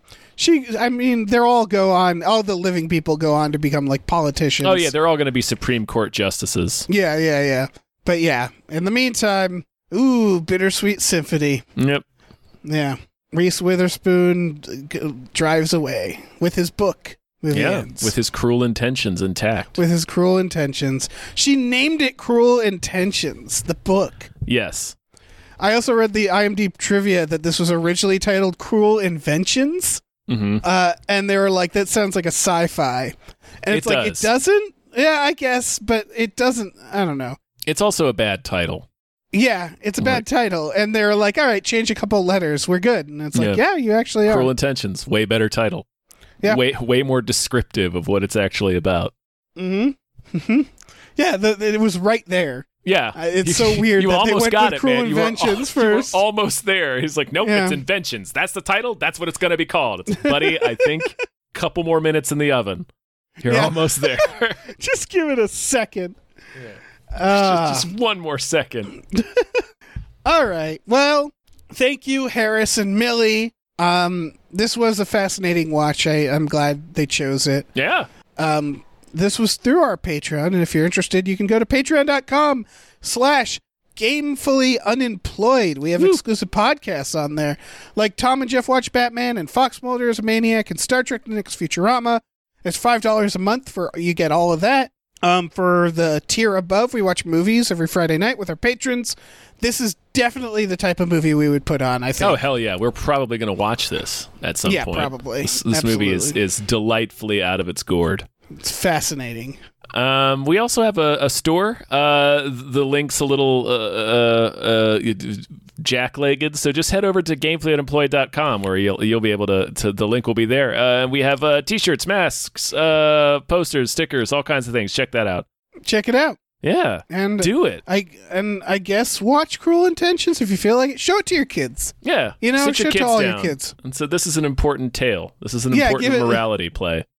She, I mean, they're all go on, all the living people go on to become like politicians. Oh yeah, they're all going to be Supreme Court justices. yeah, yeah, yeah. But yeah, in the meantime, ooh, bittersweet symphony. Yep. Yeah. Reese Witherspoon uh, g- drives away with his book. Movie Yeah, ends. with his cruel intentions intact. With his cruel intentions. She named it Cruel Intentions, the book. yes. I also read the IMDb trivia that this was originally titled Cruel Inventions. hmm uh, and they were like, "That sounds like a sci-fi," and It it's like does. it doesn't. Yeah, I guess, but it doesn't. I don't know. It's also a bad title. Yeah, it's a bad title, and they were like, "All right, change a couple letters, we're good." And it's like, "Yeah, you actually are." Cruel Intentions, way better title. Yeah. Way way more descriptive of what it's actually about. hmm yeah, the, the- it was right there. Yeah, Uh, it's so weird You that they almost went got with it, Cruel man. You were al- Inventions you were first. almost there. He's like, nope, Yeah. it's inventions. That's the title. That's what it's going to be called. It's, buddy, I think couple more minutes in the oven. You're Yeah. almost there. Just give it a second. Uh, just, just one more second. All right. Well, thank you, Harris and Millie. Um, this was a fascinating watch. I, I'm glad they chose it. Yeah. um, this was through our patreon and if you're interested you can go to patreon.com slash gamefully unemployed we have exclusive podcasts on there like tom and jeff watch batman and fox mulder is a maniac and star trek the next futurama it's five dollars a month for you get all of that um, for the tier above we watch movies every friday night with our patrons this is definitely the type of movie we would put on i think Oh hell yeah! We're probably going to watch this at some Yeah, point. probably. This, this movie is Absolutely. is delightfully out of its gourd. it's fascinating Um, we also have a, a store. Uh, the link's a little uh, uh, uh, jack-legged, so just head over to gameplayunemployed.com where you'll you'll be able to, to the link will be there. Uh, and we have uh, t-shirts, masks, uh, posters, stickers, all kinds of things. Check that out. check it out Yeah, and do it. I and I guess watch Cruel Intentions if you feel like it. Show it to your kids. Yeah, You know, sit your shit to kids all your down. kids. And so this is an important tale. This is an Yeah, important give it- morality play.